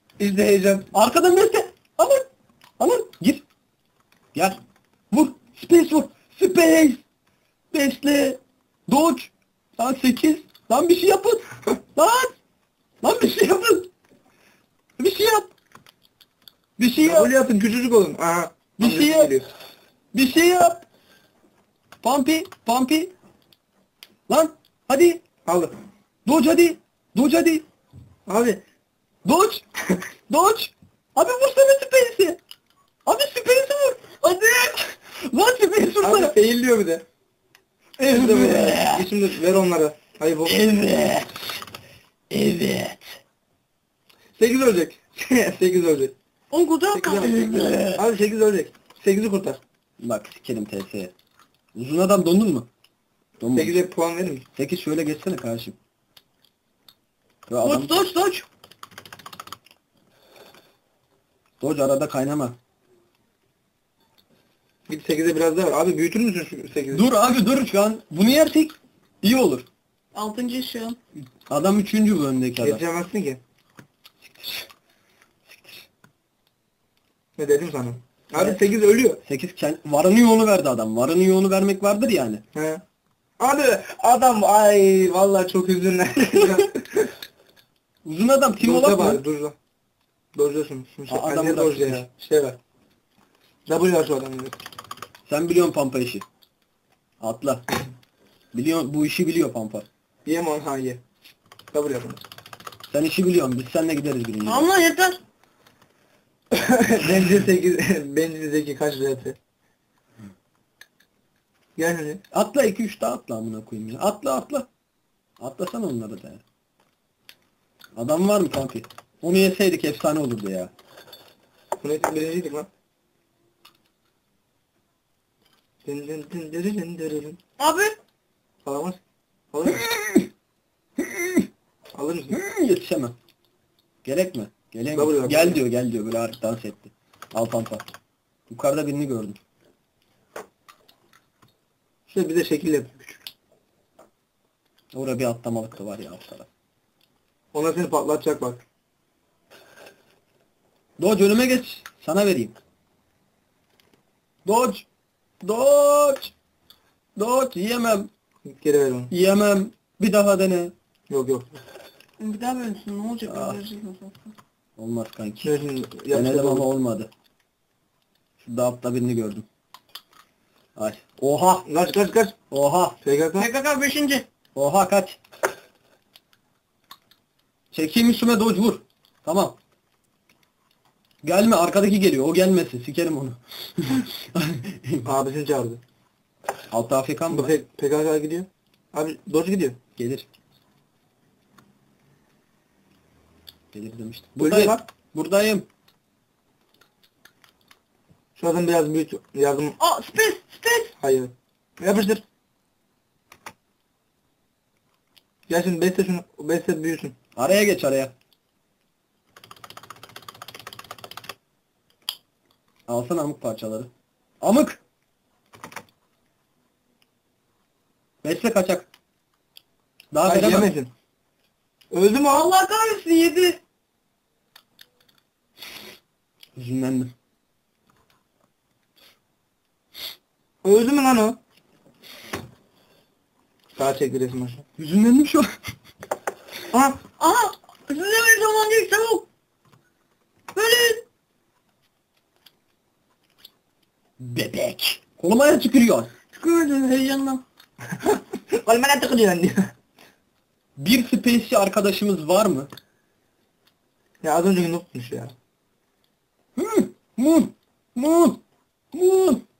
işte heyecan. Arkadan Mesle. Alın. Alın. Gir. Gel. Vur. Space vur. Space. Besle. Dodge. Lan 8. Lan bir şey yapın. Lan. Lan bir şey yapın. Bir şey yap. Bir şey yap. Böyle yapın küçücük olun. Aha. Bir şey yap. geliyor. Bir şey yap. Pampi. Pampi. Lan. Hadi. Aldı. Dodge hadi. Dodge hadi. Abi. Dodge. Dodge. Abi vursana Space'i. Abi Space'i vur. Hadi. Lan Space vursana. Abi failliyor bir de. Bu ya. Şimdi ver onlara. Ayıp olsun. Evet. Evet. 8 ölecek. 8 ölecek. On kutu 8 ölecek. Abi 8 ölecek. 8'i kurtar. Bak sikerim TS'ye. Uzun adam dondun mu? Donma. 8'e puan verir misin? 8 şöyle geçsene karşım. Ya adam, Doç doç doç. Arada kaynama. Git 8'e biraz daha ver. Abi büyütür müsün şu 8'i? Dur abi dur şu an. Bunu yersek iyi olur. Altıncı şu an. Adam üçüncü bu öndeki adam. Yetişemezsin ki. Ne dedim sana? Abi Evet. 8 ölüyor. 8 kend... varını yoğunu verdi adam. Varını yoğunu vermek vardır yani. He. Abi adam ay vallahi çok üzünler. Uzun adam tim bari mı? Dojla şunu. Şunu şey. Adam Adam ya. Şey ver. W ver şu adamı. Sen biliyorsun pampa işi. Atla. Biliyor, bu işi biliyor pampa. Ye mi onu? Ha ye. W yapın. Sen işi biliyorsun. Biz seninle gideriz birinci. Lan yeter. Bence 8, bence Zeki kaç RP? Gel hani. Atla 2-3 daha atla amına koyayım ya. Atla atla. Atlasana onları da ya. Adam var mı pampi? Onu yeseydik efsane olurdu ya. Bunu hep birinciydik lan. Dın dın dın dırı dın dırı dın. Abi. Alamaz. Alır mısın? Alır mısın? Yetişemem. Gerek mi? Gelemiyor. Gel diyor gel diyor böyle harika dans etti. Al pampa. Yukarıda birini gördüm. İşte bize şekil yapıyor küçük. Orada bir atlamalık da var ya alt taraf. Ona seni patlatacak bak. Dodge önüme geç. Sana vereyim. Dodge. Dodge. Dodge yiyemem. Geri ver onu. Yiyemem. Bir daha dene. Yok yok. Bir daha bölünsün ne olacak? Ah. Olmaz kanki. Denedim yapacak ama olmadı. Şurada altta birini gördüm. Ay. Oha. Kaç kaç kaç. Oha. PKK. PKK beşinci. Oha kaç. Çekeyim üstüme dodge vur. Tamam. Gelme arkadaki geliyor. O gelmesin. Sikerim onu. Abisini çağırdı. Altta Afrikan mı? PKK gidiyor. Abi Doge gidiyor. Gelir. Gelir demiştim. Buradayım. Buradayım. Şu adam biraz büyük yardım. Aa space space. Hayır. Yapıştır. Gel şimdi besle şunu. Besle büyüsün. Araya geç araya. Alsana amık parçaları. Amık! Besle kaçak. Daha Hayır yemesin. Öldü mü? Allah kahretsin yedi. Üzünlendim. Öldü mü lan o? Sağa çekti resim aşağı. Üzünlendim şu an. Aha! Aha. Bir zaman değil çabuk. Böyle. Bebek. Koluma tükürüyor. Tükürdüm heyecandan. Kalmana tıkılıyor diyor. Bir spesli arkadaşımız var mı? Ya az önce unutmuş ya. Moon. Moon. Moon.